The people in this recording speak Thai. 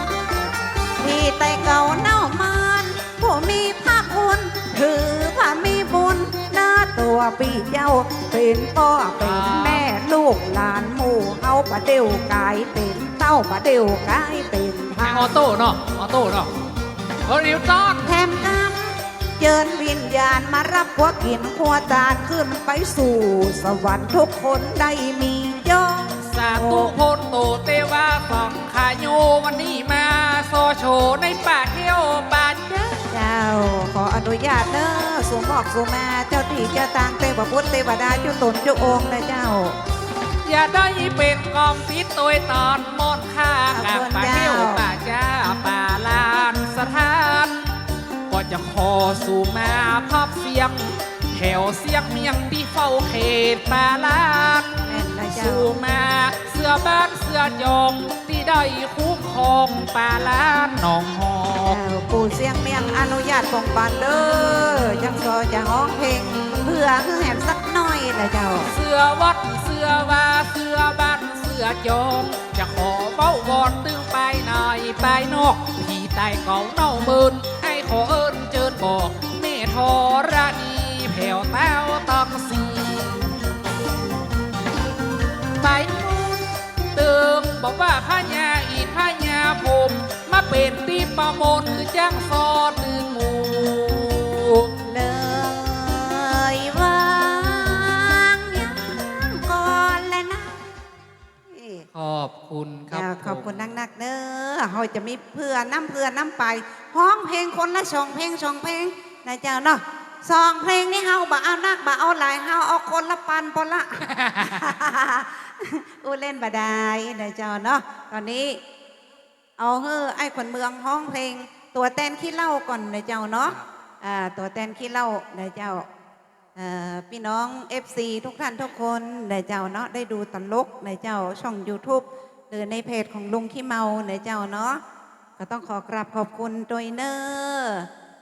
ที่ไตเก่าเน่ามันผู้มีภาคคุณถือว่ามีบุญหน้าตัวปีเจ้า เป็นพ่อเป็นแม่ลูกหลานหมู่เฮาปะเดียวกายเป็นเต้าปะเดียวกายเป็นแม่ทางออโต้เนาะออโต้เนาะโอ้ริวตันแถมกำเจิญวิญญาณมารับหัวกินหัวตาลขึ้นไปสู่ สวรรค์ทุกคนได้มี ยอสาธุพลโตเตวาฝังขายโยวันนี้มาโซโชว์ในป่าเที่ยวป่าเจ้าเจ้าขออนุญาตเด้อสูมอกสูมาเจ้าที่เจ้าตางเทวพุทธเทวดาเจ้าตนเจ้าองค์นะเจ้า อย่าได้เป็นกอมติดตัวตอนมอนค่ากลางป่าเที่ยวป่าจ้าป่าลานสถาน ก็จะขอสู่มาภาพเสียงแถวเสียงเมียงที่เฝ้าเขตป่าลานแม่นนะเจ้า สู่มาเสื้อบ้านเสื้อจองที่ได้คุ้มครองป่าลานหนองหอกเจ้าปู่เสียงเมียงอนุญาตของปานเด้อจังซอจะห้องเพลงเพื่อคือแหมสักหน่อยนะเจ้า เสื้อวัดเสื้อว่าเสื้อบ้านเสื้อจองจะขอเบ้าวอนตึงไปหน่อยไปนอกพี่ใต้เก่าเน่าเมินให้ขอเอิญเจิญบอกแม่ธรณีแผ่วแต้วตังสี ไปนู่นเติมบอกว่าพญาอีกพญาผม มาเป็นตีประมนจ้างซอตึงหมูเลยวางยังก่อนแล้วนะขอบคุณครับจ้าขอบผมคุณนักๆเด้อเขาจะมีเพื่อน้ำเพื่อน้ำไปห้องเพลงคนละสองเพลงสองเพลงนะเจ้าเนาะสองเพลงนี่เฮาบ่เอานักบ่เอาหลายเฮาเอาคนละปันพอละ อู้เล่นบ่ได้นะเจ้าเนาะตอนนี้ เอาเฮ้อไอ้คนเมืองห้องเพลง ตัวแตนขี้เหล่าก่อนนะเจ้าเนาะอ่าตัวแตนขี้เหล่านะเจ้าเอ่อพี่น้อง FC ทุกท่านทุกคนนะเจ้าเนาะได้ดูตลกนะเจ้าช่อง YouTube หรือในเพจของลุงขี้เมานะเจ้าเนาะก็ต้องขอกราบขอบคุณโดยเนอร์